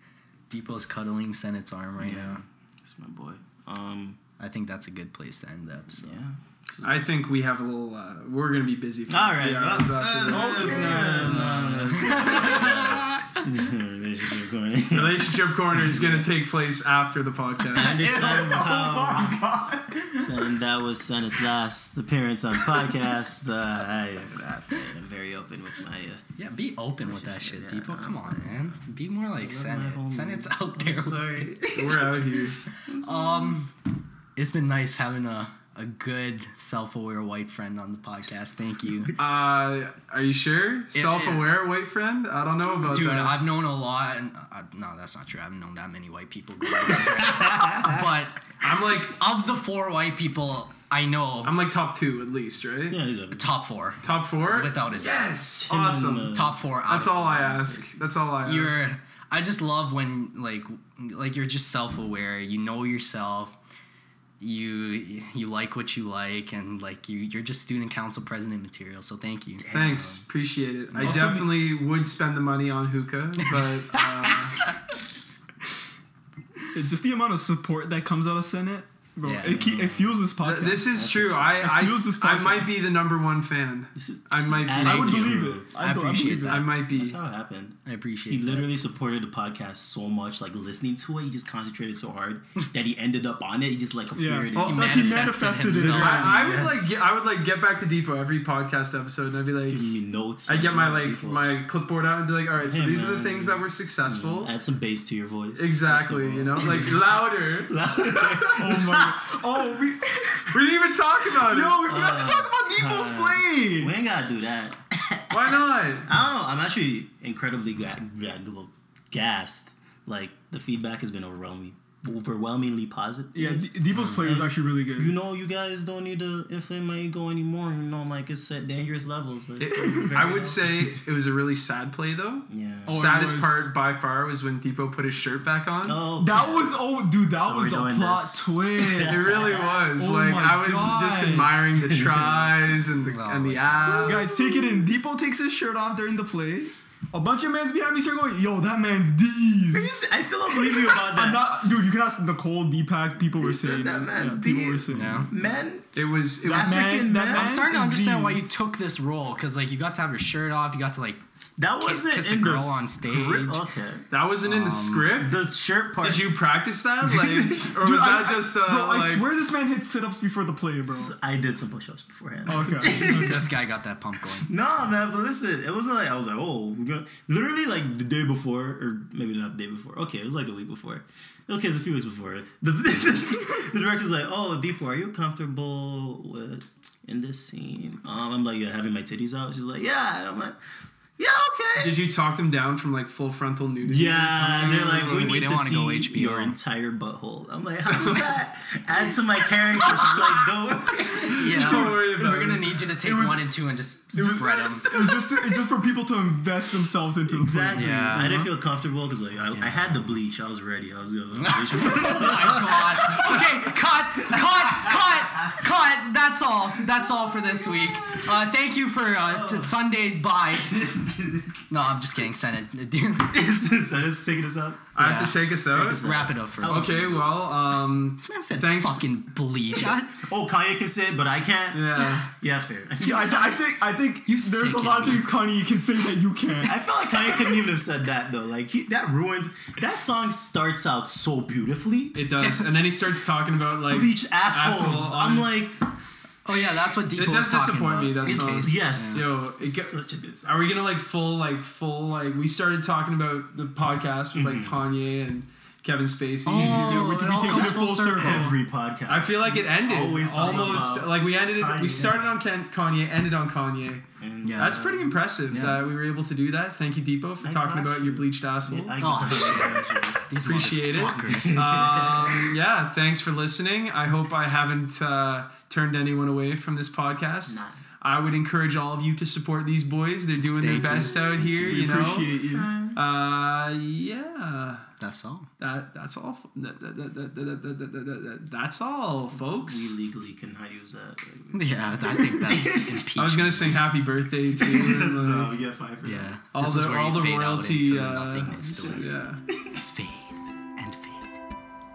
Depot's cuddling Senate's arm right Yeah, now. it's my boy. Um, I think that's a good place to end up. So. yeah. I think we have a little. Uh, we're gonna be busy. For All right. Yeah, well, after uh, this. it's not- no, no, no, it's not- Relationship corner. Relationship corner is gonna take place after the I podcast. understand how. And that was Senate's last appearance on podcast. Uh, I, I'm very open with my. Uh, Yeah, be open with that shit, Yeah. Depot. Come on, man. Be more like Senate. Senate's out there. Sorry. we're out here. Um, it's been nice having a, a good self-aware white friend on the podcast. Thank you, Uh, are you sure? Self-aware white friend? I don't know about dude. that. I've known a lot, and uh, no, that's not true. I haven't known that many white people, growing up. but I'm like of the four white people I know, I'm like top two at least, right? Yeah, he's up. top four Top four. without a doubt. yes, Him and, awesome. uh, Top four. Out That's of all four. I ask. That's all I ask. You're. I just love when like like you're just self-aware. You know yourself. You you like what you like, and like you you're just student council president material. So thank you. Thanks, appreciate it. I Also- definitely would spend the money on hookah, but uh, It's just the amount of support that comes out of Senate, bro. Yeah. It, ke- it fuels this podcast. this is true. I I, Feels this I might podcast. be the number one fan. This is, I this is might be- ad- I would Thank you. believe it. I, I do- appreciate believe it. that. I might be. That's how it happened. I appreciate. He that. literally supported the podcast so much, like listening to it, he just concentrated so hard that he ended up on it. He just like appeared. Oh, in- like, manifested he manifested it. himself. right? I, I would Yes. like get, I would like get back to Depot every podcast episode, and I'd be like, giving me notes. I get my like People. my clipboard out and be like, all right, so Hey, these are the man. Mm, things that were successful. add some bass to your voice. Exactly, you know, like louder. Oh my! Oh, we We didn't even talk about it. yo, we forgot to talk about Depot's God. play. we ain't gotta do that. Why not? I don't know. I'm actually incredibly ga- ga- gassed. Like the feedback has been overwhelming, overwhelmingly positive. Yeah, D- Debo's play was actually really good. You know, you guys don't need to inflate my ego anymore. You know, like it's at dangerous levels. Like, It- I would say it was a really sad play though. yeah. Oh, it Saddest was- part by far was when Depot put his shirt back on. Oh, That was oh, dude, that So was a we're doing plot this. It twist. really was. Oh like my I was just God. admiring the tries and the Oh and the my abs. Guys, take it in. Depot takes his shirt off during the play. A bunch of men's behind me start going, "Yo, that man's D's." I still don't believe you about that. I'm not, dude. You can ask Nicole, Deepak. People were said saying that it. man's yeah, people were D's. saying. it. Yeah. Men, It was it That was Mexican man. man, that man I'm I'm starting to is understand why D's. you took this role because like you got to have your shirt off. You got to like that kiss, wasn't kiss a in girl the on stage. script. Okay, that wasn't in the script. the shirt part. Did you practice that? Like or Dude, was I- that I- just uh bro, I like swear this man hit sit ups before the play, bro. I did some push-ups beforehand. Okay. this guy got that pump going. No, man, but listen, it wasn't like I was like, oh, we're gonna literally like the day before, or maybe not the day before. Okay, it was like a week before. Okay, it's a few weeks before. The, the, director's like, oh, Deepo, are you comfortable with in this scene? Um, I'm like, yeah, having my titties out. She's like, yeah, and I'm like, yeah, okay. did you talk them down from like full frontal nudity? or yeah, something? they're like, we, We need don't to wanna see go HBO. your entire butthole. I'm like, how does that add to my character? She's like, no. Yeah, Don't worry about we're it. gonna need you to take was- one and two and just was- spread them. it was just, it's just for people to invest themselves into the Exactly. play. Yeah. uh-huh. I didn't feel comfortable because like I, I had the bleach. I was ready. I was going. Oh my god. Okay, cut, cut, cut, cut. That's all. That's all for this week. Uh, thank you for uh, t- Sunday. Bye. No, I'm just kidding. Send it. Dude, Is that us taking us out? I have to take us out. us wrap it up for us. Okay, well, um This man said Thanks. fucking bleach. I, Oh, Kanye can say it, but I can't. Yeah, yeah. fair. Yeah, I, I think I think there's a sickened lot of me. things, Connie, you can say that you can't. I felt like Kanye couldn't even have said that though. Like he, that ruins. That song starts out so beautifully. It does. And then he starts talking about like Bleach assholes. Asshole, I'm honest. like, oh yeah, that's what Depot It does was talking disappoint about. me, that In song. case. yes. yo, it get, such a good song. are we gonna like full like full like we started talking about the podcast with like Kanye and Kevin Spacey. Oh, know, we could it be all taking comes it full full circle. circle. Every podcast. I feel like it ended Always something almost about like we ended it. We Kanye. started on Ken, Kanye, ended on Kanye. And, Yeah. That's pretty impressive yeah. that we were able to do that. Thank you, Depot, for I talking got about your bleached asshole. I These Appreciate it. motherfuckers. um, yeah, thanks for listening. I hope I haven't uh, turned anyone away from this podcast. Nah. I would encourage all of you to support these boys. They're doing Thank you. their best out here. We you know. appreciate you. Uh, yeah. That's all. That that's all. f- That, that, that, that, that, that, that, that, that, that's all, folks. we legally cannot use that. Yeah, I think that's impeachment. I was gonna sing happy birthday to you. so we get five. for that. Yeah. all this is the where all you the fade out royalty. into the uh, nothingness. the way- yeah.